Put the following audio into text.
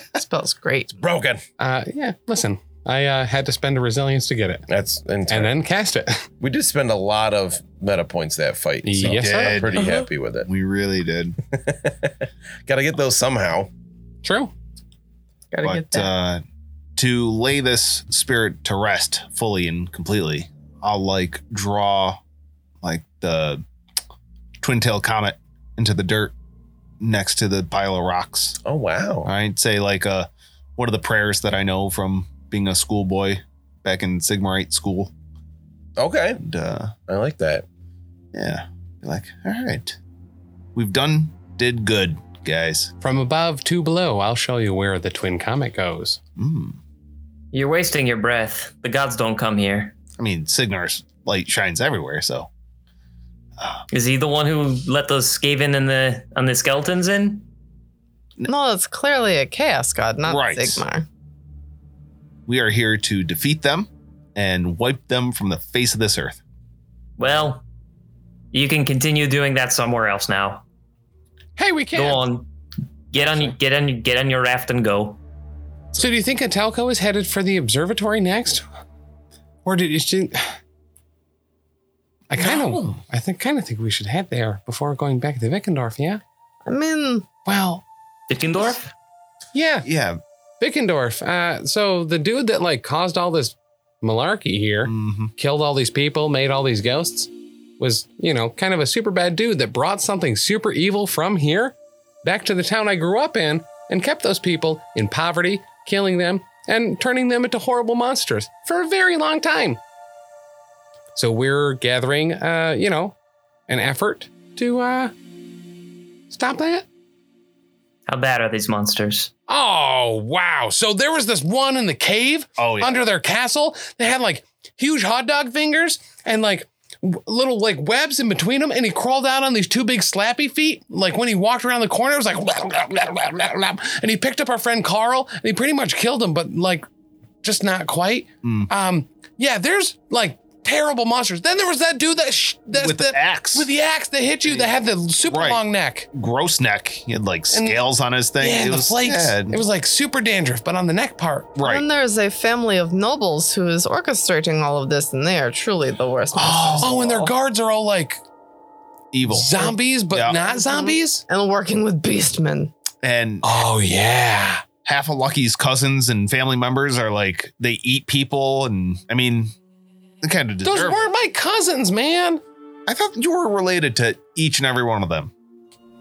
Spells great. Broken. Uh, yeah, listen, I uh, had to spend a resilience to get it That's intense. and then cast it. we did spend a lot of meta points that fight. So Yes, sir. I'm Dead. pretty Uh-huh. happy with it. Mm-hmm. We really did. Gotta get those somehow. True. Gotta get But that. uh, to lay this spirit to rest fully and completely, I'll like draw like the twin tail comet into the dirt next to the pile of rocks. Oh wow. I'd say like uh what are the prayers that I know from being a schoolboy back in Sigmarite school. Okay. And uh I like that. yeah. Be like, all right. We've done did good, guys. From above to below, I'll show you where the twin comet goes. Mm. You're wasting your breath. The gods don't come here. I mean Signar's light shines everywhere, so Is he the one who let those Skaven and the and the skeletons in? no, it's clearly a chaos god, not Right. Sigmar. we are here to defeat them and wipe them from the face of this earth. Well, you can continue doing that somewhere else now. Hey, we Go can. on. Get on get on get on your raft and go. So, do you think Atalco is headed for the observatory next, or did you think? I kind of, I think, kind of think we should head there before going back to Vickendorf. Yeah. I mean, Well, Dickendorf? yeah, Yeah. Vickendorf. Uh, so the dude that like caused all this malarkey here, mhm. killed all these people, made all these ghosts, was you know kind of a super bad dude that brought something super evil from here back to the town I grew up in and kept those people in poverty, killing them and turning them into horrible monsters for a very long time. So we're gathering, uh, you know, an effort to uh, stop that. How bad are these monsters? Oh, wow. So there was this one in the cave Oh yeah. under their castle. They had like huge hot dog fingers and like w- little like webs in between them. And he crawled out on these two big slappy feet. Like when he walked around the corner, it was like, and he picked up our friend Carl and he pretty much killed him, but like just not quite. Mm. Um, yeah, there's like terrible monsters. Then there was that dude that, sh- that, With that the axe, with the axe that hit you that had the super Right. long neck. gross neck, he had like scales on his thing. Yeah, it the was flakes. sad. It was like super dandruff, but on the neck part. right. then there's a family of nobles who is orchestrating all of this, and they are truly the worst. monsters Oh, of and their all. guards are all like Evil. zombies, but Yeah. not zombies. and working with beastmen. and Oh yeah, half of Lucky's cousins and family members are like they eat people, and I mean, they kind of those deserve. it. weren't my cousins, man. I thought you were related to each and every one of them.